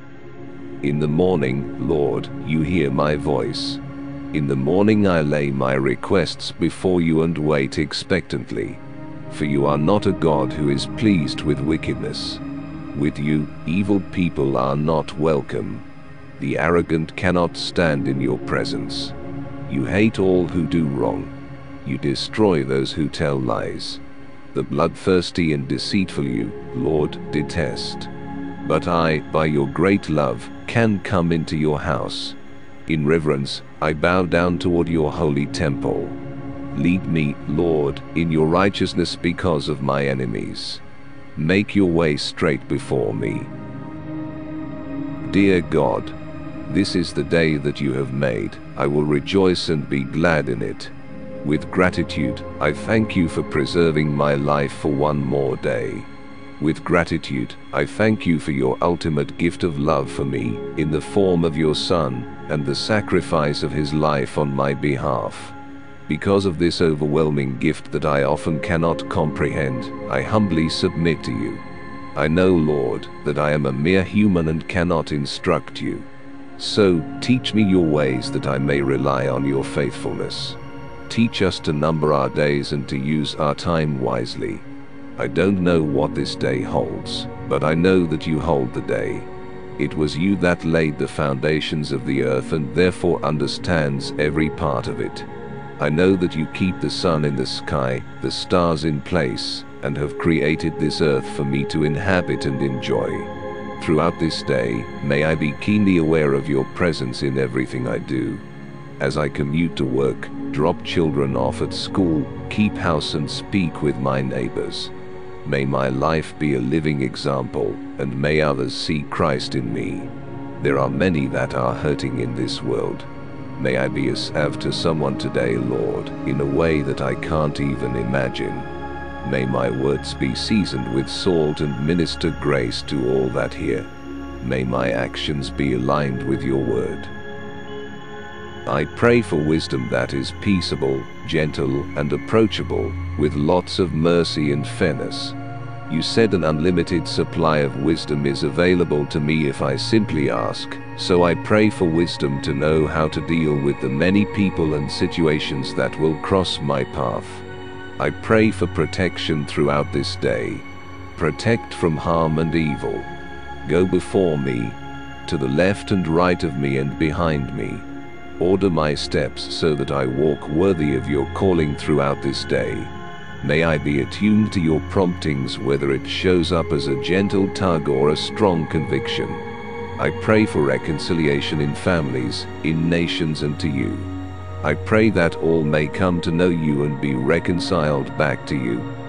In the morning, Lord, you hear my voice. In the morning I lay my requests before you and wait expectantly. For you are not a God who is pleased with wickedness. With you, evil people are not welcome. The arrogant cannot stand in your presence. You hate all who do wrong. You destroy those who tell lies. The bloodthirsty and deceitful you, Lord, detest. But I, by your great love, can come into your house. In reverence, I bow down toward your holy temple. Lead me, Lord, in your righteousness because of my enemies. Make your way straight before me. Dear God, this is the day that you have made. I will rejoice and be glad in it. With gratitude, I thank you for preserving my life for one more day. With gratitude, I thank you for your ultimate gift of love for me, in the form of your Son, and the sacrifice of his life on my behalf. Because of this overwhelming gift that I often cannot comprehend, I humbly submit to you. I know, Lord, that I am a mere human and cannot instruct you. So, teach me your ways that I may rely on your faithfulness. Teach us to number our days and to use our time wisely. I don't know what this day holds, but I know that you hold the day. It was you that laid the foundations of the earth and therefore understands every part of it. I know that you keep the sun in the sky, the stars in place, and have created this earth for me to inhabit and enjoy. Throughout this day, may I be keenly aware of your presence in everything I do. As I commute to work, drop children off at school, keep house and speak with my neighbors. May my life be a living example, and may others see Christ in me. There are many that are hurting in this world. May I be a salve to someone today, Lord, in a way that I can't even imagine. May my words be seasoned with salt and minister grace to all that hear. May my actions be aligned with your word. I pray for wisdom that is peaceable, gentle, and approachable, with lots of mercy and fairness. You said an unlimited supply of wisdom is available to me if I simply ask, so I pray for wisdom to know how to deal with the many people and situations that will cross my path. I pray for protection throughout this day. Protect from harm and evil. Go before me, to the left and right of me and behind me. Order my steps so that I walk worthy of your calling throughout this day. May I be attuned to your promptings whether it shows up as a gentle tug or a strong conviction. I pray for reconciliation in families, in nations and to you. I pray that all may come to know you and be reconciled back to you.